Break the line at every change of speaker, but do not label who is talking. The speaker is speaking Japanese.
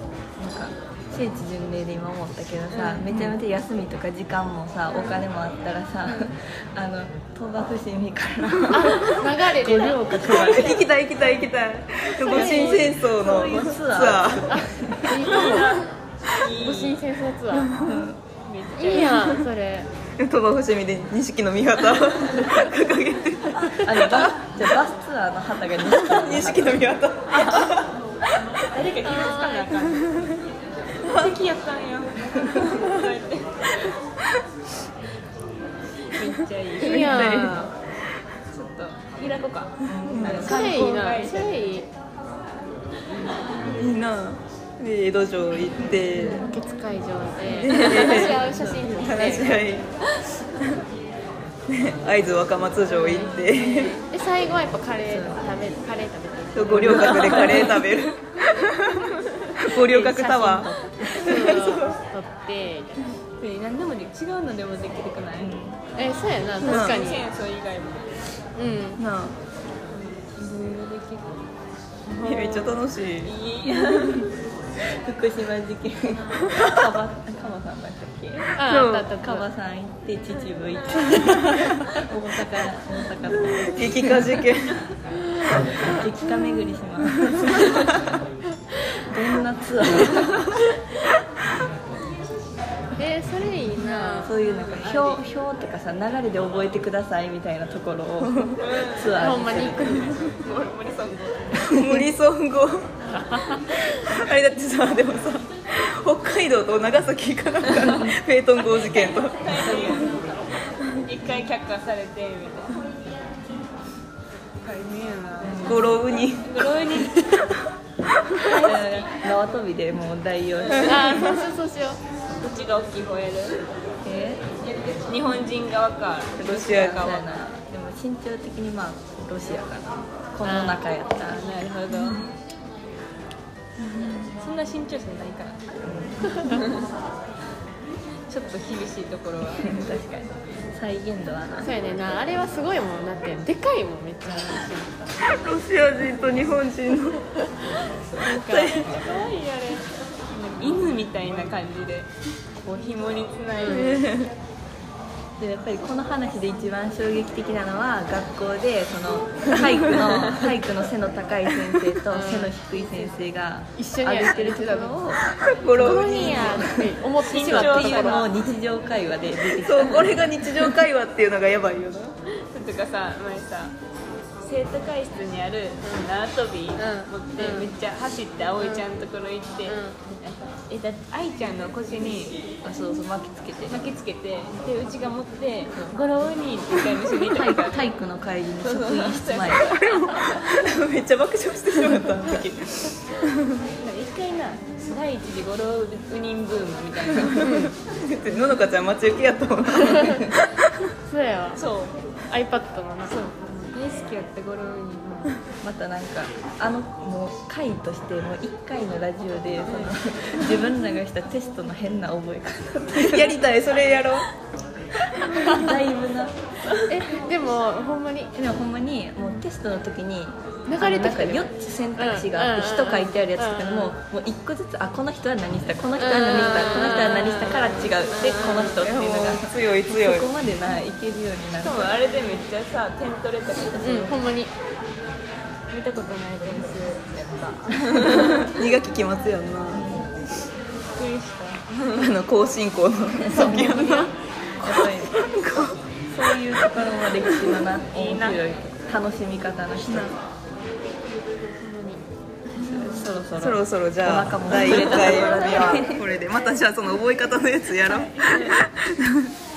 聖地巡礼で今思ったけどさ、めちゃめちゃ休みとか時間もさお金もあったらさ、あの鳥羽伏見から
ー流れでな
5秒かかる
行きたい行きたい行きたい戊辰戦争
そういう
の
ツ
ツ
ア
ア
ー
ー
いいかもご神戦争ツアーいいやんそれ
鳥羽伏見で錦の御旗を掲げ て
あのバじゃあバスツアーの旗が2時間
錦の御旗
誰か気がつかなあかん ね敵やったんやそうやってめっちゃいい
いいやん
ちょっと開こうか、あの
それいいな
観光会
そ
社
れ いい
いいなで江戸城行って
受付会場で話し合う写真撮って
話し 合いね会津若松城行って
で最後はやっぱカレー食べカレー食べて
そう五稜郭でカレー食 べる五稜郭タワー
撮って
で何でもで違うのでもできるくない、
えそうやな確かに
戦争以外も
うん
なあ
いろいろできる
えめっちゃ楽しい
福島事件カバカバさんだったっけ
あ
そう
あったあった
カ
あ
バ
っ
さん行って秩父行って大阪大阪
激化事件
激化巡りします どんなツアー
たえそれいいな
そういうなんか表表とかさ流れで覚えてくださいみたいなところをツア
ほん
ーに
まに行く
無理ソングをあれだってさでもさ北海道と長崎行かなかったフェイトン号事件と
一回却下されてみたいな大変やな
五郎ウニ
グローに
縄跳びでもう代用して
あそうしようそうしよ
うちが大きい方やる
え
日本人側か
ロシア
そうや
側
なでも身長的にまあロシアかなこの中やったら
なるほどそんな身長差ないから ちょっと厳しいところは
確かに再現度はな
うそうやねんなあれはすごいもんだってでかいもんめっちゃな
ロシア人と日本人の
んかい
可愛いあれ犬みたいな感じでこう紐につないで、
でやっぱりこの話で一番衝撃的なのは学校でそ の体育の体育の背の高い先生と背の低い先生が
一緒に
歩いてる姿を
五
こ
郎
の
ウニ
日やって思ってしま
っ
ってた
いうのを
から
日常会話で出てきた
そうこれが日常会話っていうのがやばいよな
とかさ前さ生徒会室にある縄跳び持って、
うん
めっちゃ走って葵ちゃんのところ行って、
うん
えだって愛ちゃんの腰に
あそうそう巻きつけて
巻きつけてでうちが持って「ゴロウニ」って言ってに行った
体
りとか
育 体育の会議に職員室前
めっちゃ爆笑してしまったあの時
一回な第一次ゴロウニンブームみたいな
ののかちゃん待ち受けやったもん
そうやわ
そう
iPad のなそう
大好きやったゴロウニンブーム
またなんかあのもう会としてもう1回のラジオで その自分らがしたテストの変な覚え方
やりたいそれやろう
だいぶな
えでもほんまに
でもほんまにもうテストの時に
流れてき
あのなんか
てる
4つ選択肢があって
うん
「人」書いてあるやつとか
うん
ももう1個ずつあこの人は何したこの人は何した
うん
この人は何したから違うでこの人っていうのが
強い強い
そこまでないけるようにな
しか
る
もあれでめっちゃさ点取れたりとか
うんほんまに
見たことない点数やった
2学期期末やんな
びっくりした
あの高進校の時やんな
やっぱりそういうところも歴史のな面白い楽しみ方の人そろそろ
そろそろじゃ
お腹
あ
も
第
膨れ
1
た
回はこれでまたじゃあその覚え方のやつやろう